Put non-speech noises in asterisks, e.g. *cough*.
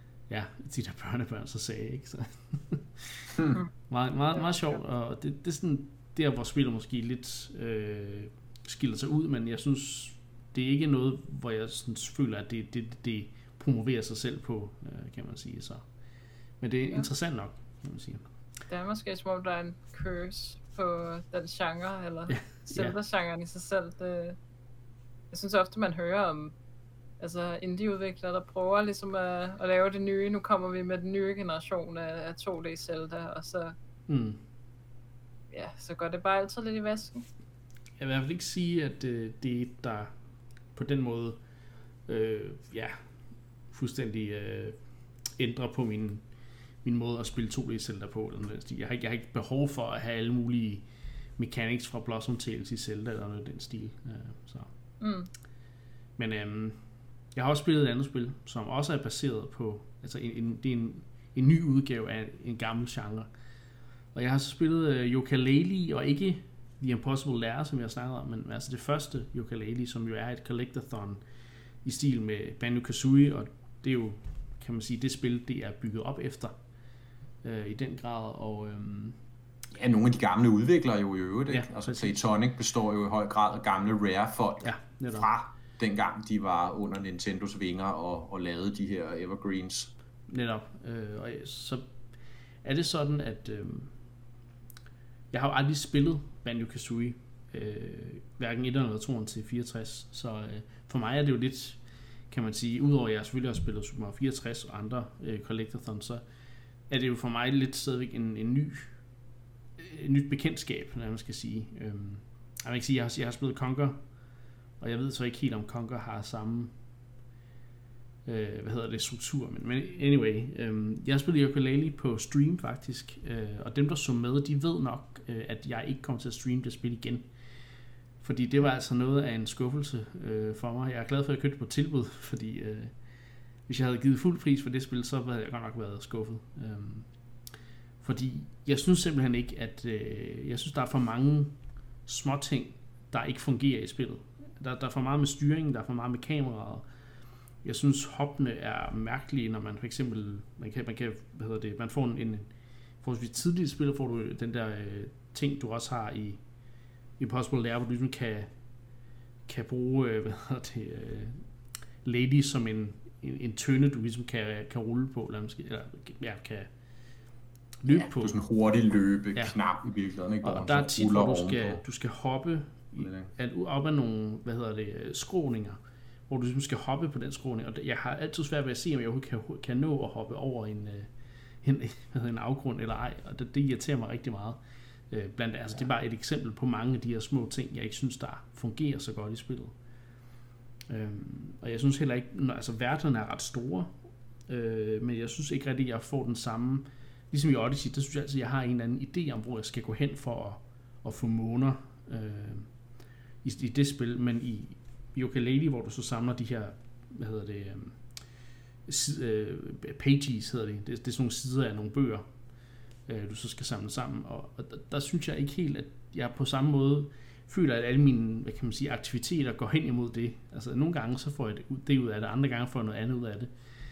ja, de der børnebørn så sagde, ikke? Så. Hmm. *laughs* meget, meget, meget sjovt, og det, det er sådan der, hvor spillet måske lidt øh, skiller sig ud, men jeg synes, det er ikke noget, hvor jeg sådan føler, at det, det, det promoverer sig selv på, øh, kan man sige. Så. Men det er ja. interessant nok, kan man sige. Det er måske som om, der er en curse på den genre, eller *laughs* ja. selve genren i sig selv. Det, jeg synes ofte, man hører om altså indie-udviklere, der prøver ligesom at, at lave det nye. Nu kommer vi med den nye generation af, af 2D Zelda, og så, mm. ja, så går det bare altid lidt i vasken. Jeg vil i hvert fald ikke sige, at øh, det er der på den måde øh, ja, fuldstændig øh, ændrer på min, min måde at spille 2D Zelda på. Eller noget. Jeg, har ikke, jeg har ikke behov for at have alle mulige mechanics fra Blossom Tales i Zelda eller noget den stil. Øh, så. Mm. Men øh, jeg har også spillet et andet spil, som også er baseret på, altså en, en, det er en, en ny udgave af en gammel genre. Og jeg har så spillet øh, Yooka-Laylee, og ikke The Impossible Lair, som jeg snakkede om, men altså det første Yooka-Laylee, som jo er et collectathon i stil med Banjo-Kazooie, og det er jo, kan man sige, det spil, det er bygget op efter øh, i den grad, og... Øhm, Ja, nogle af de gamle udviklere jo i øvrigt, ikke? Ja, altså Playtonic består jo i høj grad af gamle Rare-folk ja, fra dengang de var under Nintendos vinger og, og lavede de her Evergreens. Netop. Øh, og så er det sådan, at øh, jeg har jo aldrig spillet Banjo-Kazooie, øh, hverken 1 eller 2 til 64, så øh, for mig er det jo lidt, kan man sige, udover at jeg selvfølgelig har spillet Super Mario 64 og andre øh, Collectathon, så er det jo for mig lidt stadigvæk en, en ny et nyt bekendtskab, når man skal sige. Øhm, jeg vil ikke sige, jeg har, jeg har spillet Conker, og jeg ved så ikke helt, om Conker har samme øh, hvad hedder det, struktur, men, men anyway, øh, jeg har spillet ukulele på stream faktisk, øh, og dem der så med, de ved nok, øh, at jeg ikke kommer til at streame det spil igen. Fordi det var altså noget af en skuffelse øh, for mig. Jeg er glad for, at jeg købte på tilbud, fordi øh, hvis jeg havde givet fuld pris for det spil, så havde jeg godt nok været skuffet. Øhm, fordi jeg synes simpelthen ikke, at øh, jeg synes, der er for mange små ting, der ikke fungerer i spillet. Der, der er for meget med styringen, der er for meget med kameraet. Jeg synes, hoppene er mærkelige, når man for eksempel, man kan, man kan hvad hedder det, man får en, en forholdsvis tidligt spil, får du den der øh, ting, du også har i Impossible Lair, hvor du ligesom kan, kan bruge, øh, hvad hedder det, øh, lady som en, en, en tønde, du ligesom kan, kan rulle på, eller, måske, eller ja, kan, løbe ja, på. på sådan en hurtig løbe ja. knap i virkeligheden. Ikke? Og der er tit, hvor du skal, du skal hoppe i, at, op ad nogle, hvad hedder det, skråninger, hvor du ligesom skal hoppe på den skråning. Og jeg har altid svært ved at se, om jeg kan, kan nå at hoppe over en, øh, en, *laughs* hvad hedder, en afgrund eller ej. Og det, det irriterer mig rigtig meget. Øh, blandt, altså, det er bare et eksempel på mange af de her små ting, jeg ikke synes, der fungerer så godt i spillet. Øhm, og jeg synes heller ikke, altså værterne er ret store, øh, men jeg synes ikke rigtig, at jeg får den samme ligesom i Odyssey, der synes jeg altid, at jeg har en eller anden idé om, hvor jeg skal gå hen for at, at få måner øh, i, i det spil, men i, i Ukulele, hvor du så samler de her, hvad hedder det, øh, øh, pages hedder det. det, det er sådan nogle sider af nogle bøger, øh, du så skal samle sammen, og, og der, der synes jeg ikke helt, at jeg på samme måde føler, at alle mine hvad kan man sige, aktiviteter går hen imod det. Altså nogle gange så får jeg det ud af det, andre gange får jeg noget andet ud af det.